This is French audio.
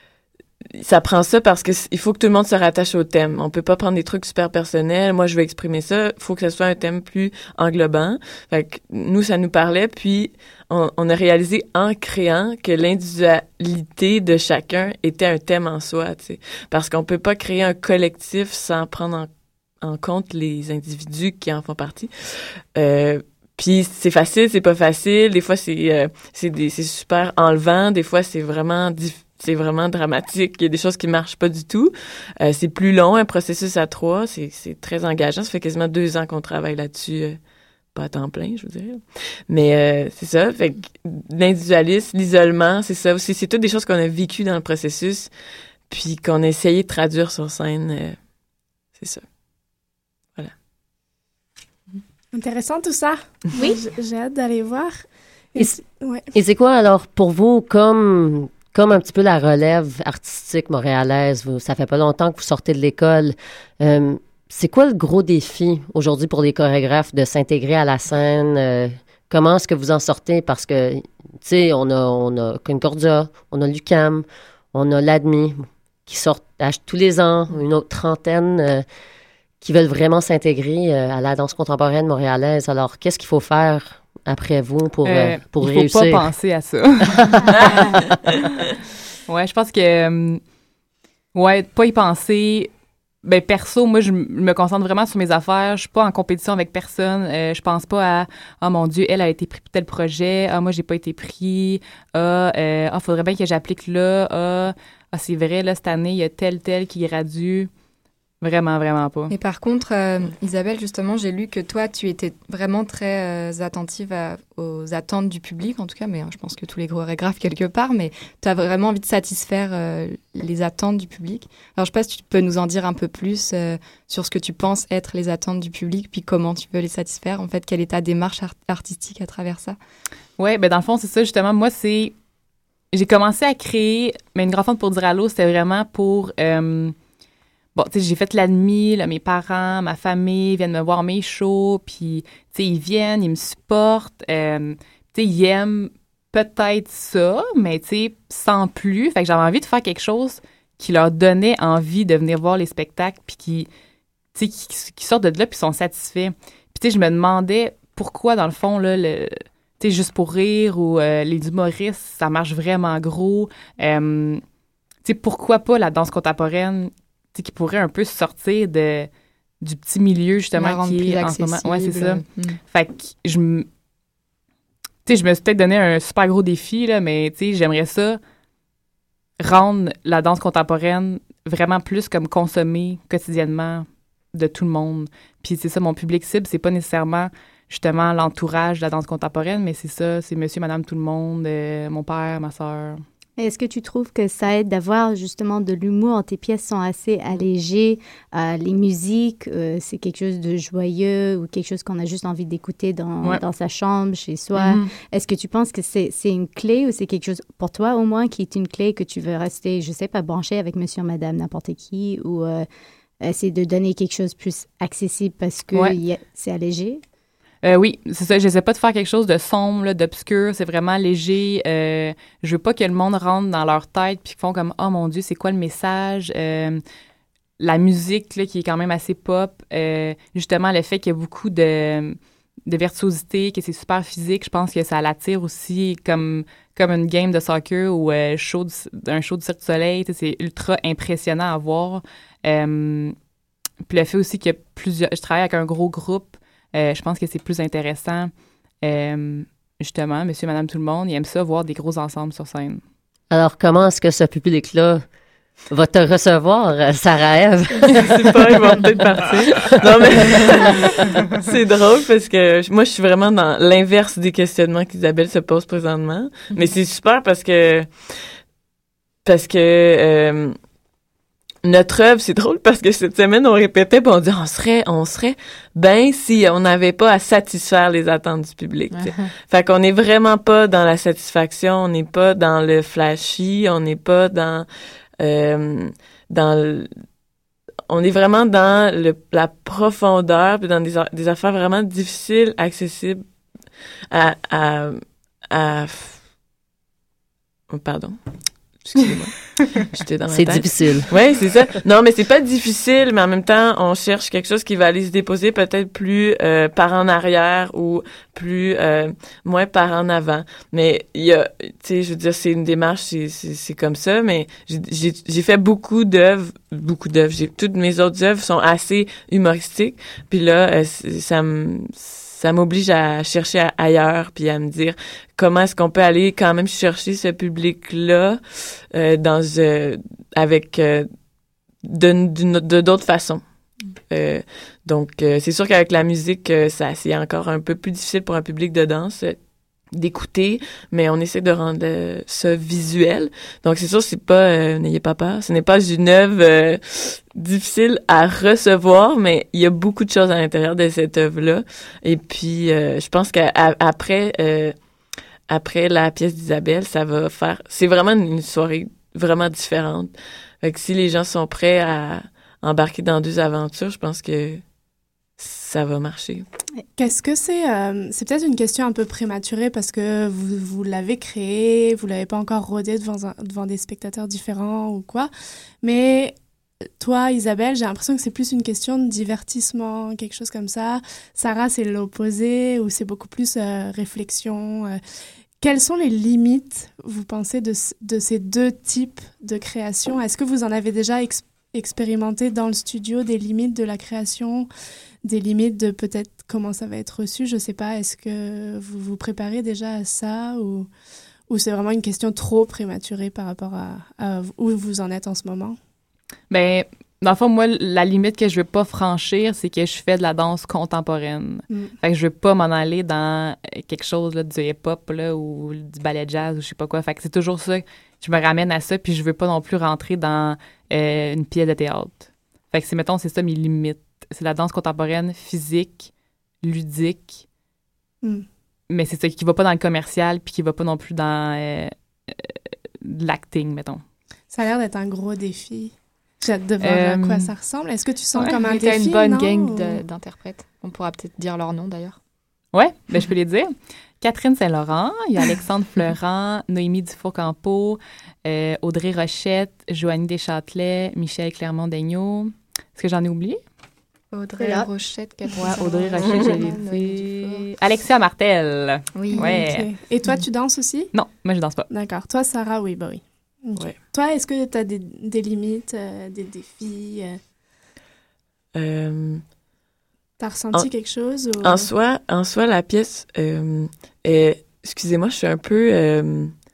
ça prend ça parce que il faut que tout le monde se rattache au thème. On peut pas prendre des trucs super personnels. Moi, je veux exprimer ça. Il faut que ce soit un thème plus englobant. Fait que nous, ça nous parlait. Puis, on, on a réalisé en créant que l'individualité de chacun était un thème en soi. Tu sais, parce qu'on peut pas créer un collectif sans prendre en, en compte les individus qui en font partie. Euh, puis c'est facile, c'est pas facile. Des fois c'est euh, c'est super enlevant. Des fois c'est vraiment c'est vraiment dramatique. Il y a des choses qui marchent pas du tout. Euh, c'est plus long, un processus à trois. C'est très engageant. Ça fait quasiment deux ans qu'on travaille là-dessus. euh, pas à temps plein, je vous dirais. Mais euh, c'est ça. Fait l'individualisme, l'isolement, c'est ça aussi. C'est toutes des choses qu'on a vécues dans le processus, puis qu'on a essayé de traduire sur scène. euh, c'est ça. Voilà. Intéressant tout ça. Oui. J'ai hâte d'aller voir. Et ouais. C'est quoi alors pour vous comme comme un petit peu la relève artistique montréalaise, vous, ça fait pas longtemps que vous sortez de l'école. euh, c'est quoi le gros défi aujourd'hui pour les chorégraphes de s'intégrer à la scène? euh, comment est-ce que vous en sortez? Parce que, tu sais, on a, on a Concordia, on a l'UCAM, on a l'ADMI qui sortent à- tous les ans, une autre trentaine euh, qui veulent vraiment s'intégrer euh, à la danse contemporaine montréalaise. Alors, qu'est-ce qu'il faut faire après vous pour, euh, Euh, pour il faut réussir? pas penser à ça. ouais, je pense que... ouais, pas y penser, ben perso, moi je me concentre vraiment sur mes affaires. Je suis pas en compétition avec personne. Euh, je pense pas à oh mon dieu, elle a été pris pour tel projet. Ah moi j'ai pas été pris. Ah euh, ah faudrait bien que j'applique là. Ah ah c'est vrai là cette année il y a tel tel qui gradue. Vraiment vraiment pas. Mais par contre, euh, Isabelle, justement, j'ai lu que toi, tu étais vraiment très euh, attentive à- aux attentes du public, en tout cas, mais euh, je pense que tous les chorégraphes quelque part, mais tu as vraiment envie de satisfaire euh, les attentes du public. Alors, je sais pas si tu peux nous en dire un peu plus sur ce que tu penses être les attentes du public, puis comment tu veux les satisfaire. En fait, quelle est ta démarche art- artistique à travers ça? Ouais, ben dans le fond, c'est ça, justement. Moi, c'est. J'ai commencé à créer. Mais une grande fente pour dire allô, c'était vraiment pour. Bon, tu sais, j'ai fait l'admis, là, mes parents, ma famille viennent me voir mes shows, puis, tu sais, ils viennent, ils me supportent. euh, tu sais, ils aiment peut-être ça, mais, tu sais, sans plus. Fait que j'avais envie de faire quelque chose qui leur donnait envie de venir voir les spectacles, puis qui, tu sais, qui, sortent de là, puis sont satisfaits. Puis, tu sais, je me demandais pourquoi, dans le fond, là, le tu sais, juste pour rire ou euh, les humoristes, ça marche vraiment gros. Euh, tu sais, pourquoi pas la danse contemporaine, qui pourrait un peu sortir de, du petit milieu, justement, qui est en ce moment. Ouais, c'est ça. accessible. Mm. Fait que je me. Tu sais, je me suis peut-être donné un super gros défi, là, mais tu sais, j'aimerais ça rendre la danse contemporaine vraiment plus comme consommée quotidiennement de tout le monde. Puis c'est ça, mon public cible, c'est pas nécessairement justement l'entourage de la danse contemporaine, mais c'est ça, c'est monsieur, madame, tout le monde, euh, mon père, ma soeur. Est-ce que tu trouves que ça aide d'avoir justement de l'humour Tes pièces sont assez allégées. euh, les musiques, euh, c'est quelque chose de joyeux ou quelque chose qu'on a juste envie d'écouter dans, Ouais. dans sa chambre, chez soi? Mhm. Est-ce que tu penses que c'est une clé ou c'est quelque chose pour toi au moins qui est une clé que tu veux rester, je sais pas, branché avec monsieur, madame, n'importe qui ou euh, essayer de donner quelque chose de plus accessible parce que Ouais. c'est allégé? Euh, oui, c'est ça. J'essaie pas de faire quelque chose de sombre, d'obscur. C'est vraiment léger. Euh, je veux pas que le monde rentre dans leur tête puis qu'ils font comme oh mon dieu, c'est quoi le message? Euh, La musique là, qui est quand même assez pop. justement, le fait qu'il y a beaucoup de de virtuosité, que c'est super physique, je pense que ça l'attire aussi comme comme une game de soccer ou un show du Cirque du Soleil. C'est ultra impressionnant à voir. Puis le fait aussi qu'il y a plusieurs... Je travaille avec un gros groupe. Euh, je pense que c'est plus intéressant. Euh, justement, monsieur, madame, tout le monde, ils aiment ça, voir des gros ensembles sur scène. Alors, comment est-ce que ce public-là va te recevoir, euh, Sarah Ève? Je sais pas, ils vont peut-être partir. Non, mais c'est drôle parce que moi, je suis vraiment dans l'inverse des questionnements qu'Isabelle se pose présentement. Mais c'est super parce que, parce que, euh, notre œuvre, c'est drôle parce que cette semaine, on répétait, puis on dit, on serait, on serait ben si on n'avait pas à satisfaire les attentes du public. tu sais. Fait qu'on n'est vraiment pas dans la satisfaction, on n'est pas dans le flashy, on n'est pas dans euh, dans le- on est vraiment dans le, la profondeur puis dans des, des affaires vraiment difficiles, accessibles à à, à oh, pardon. Excusez-moi. J'étais dans ma C'est difficile. Oui, c'est ça. Non, mais c'est pas difficile, mais en même temps, on cherche quelque chose qui va aller se déposer peut-être plus euh, par en arrière ou plus euh, moins par en avant. Mais il y a, tu sais, je veux dire, c'est une démarche, c'est c'est c'est comme ça. Mais j'ai- j'ai j'ai fait beaucoup d'œuvres, beaucoup d'œuvres. J'ai toutes mes autres œuvres sont assez humoristiques. Puis là, euh, ça me ça m'oblige à chercher à- ailleurs puis à me dire comment est-ce qu'on peut aller quand même chercher ce public là euh, dans euh, avec euh, de d'une- de d'autres façons. Euh, donc euh, c'est sûr qu'avec la musique euh, ça c'est encore un peu plus difficile pour un public de danse d'écouter, mais on essaie de rendre ça visuel. Donc c'est sûr c'est pas euh, n'ayez pas peur, ce n'est pas une œuvre euh, difficile à recevoir, mais il y a beaucoup de choses à l'intérieur de cette œuvre là. Et puis euh, je pense qu'après après la pièce d'Isabelle, ça va faire. C'est vraiment une soirée vraiment différente. Fait que si les gens sont prêts à embarquer dans deux aventures, je pense que ça va marcher. Qu'est-ce que c'est euh, C'est peut-être une question un peu prématurée parce que vous, vous l'avez créé, vous l'avez pas encore rodé devant, devant des spectateurs différents ou quoi. Mais toi, Isabelle, j'ai l'impression que c'est plus une question de divertissement, quelque chose comme ça. Sarah, c'est l'opposé ou c'est beaucoup plus euh, réflexion. euh. Quelles sont les limites, vous pensez, de, de ces deux types de création? Est-ce que vous en avez déjà ex- expérimenter dans le studio des limites de la création, des limites de peut-être comment ça va être reçu. Je sais pas, est-ce que vous vous préparez déjà à ça ou, ou c'est vraiment une question trop prématurée par rapport à, à où vous en êtes en ce moment? Ben, dans le fond, moi, la limite que je veux pas franchir, c'est que je fais de la danse contemporaine. Mm. Fait que je veux pas m'en aller dans quelque chose là, du hip-hop ou du ballet jazz ou je sais pas quoi. Fait que c'est toujours ça. Je me ramène à ça, puis je veux pas non plus rentrer dans euh, une pièce de théâtre. Fait que c'est, mettons, c'est ça mes limites. C'est la danse contemporaine physique, ludique, Mm. mais c'est ça qui va pas dans le commercial, puis qui va pas non plus dans euh, euh, l'acting, mettons. Ça a l'air d'être un gros défi. J'ai hâte de voir à Euh, quoi ça ressemble. Est-ce que tu sens Ouais, comme un défi? une bonne non, gang d'interprètes. On pourra peut-être dire leur nom d'ailleurs. Ouais, ben je peux les dire. Catherine Saint-Laurent, il y a Alexandre Fleurant, Noémie Dufour-Campo, euh, Audrey Rochette, Joanie Deschâtelet, Michel Clermont-Daigneault. Est-ce que j'en ai oublié? Audrey. Rochette, Ouais, Audrey Rochette, dit. Alexia Martel. Oui. Ouais. Et toi, tu danses aussi? Non, moi, je danse pas. D'accord. Toi, Sarah, oui, bah oui. Ouais. Toi, est-ce que tu as des, des limites, euh, des défis? euh, Euh, T'as ressenti En- quelque chose? Ou... En soi, en soi, la pièce euh, est. Excusez-moi, je suis un peu. euh,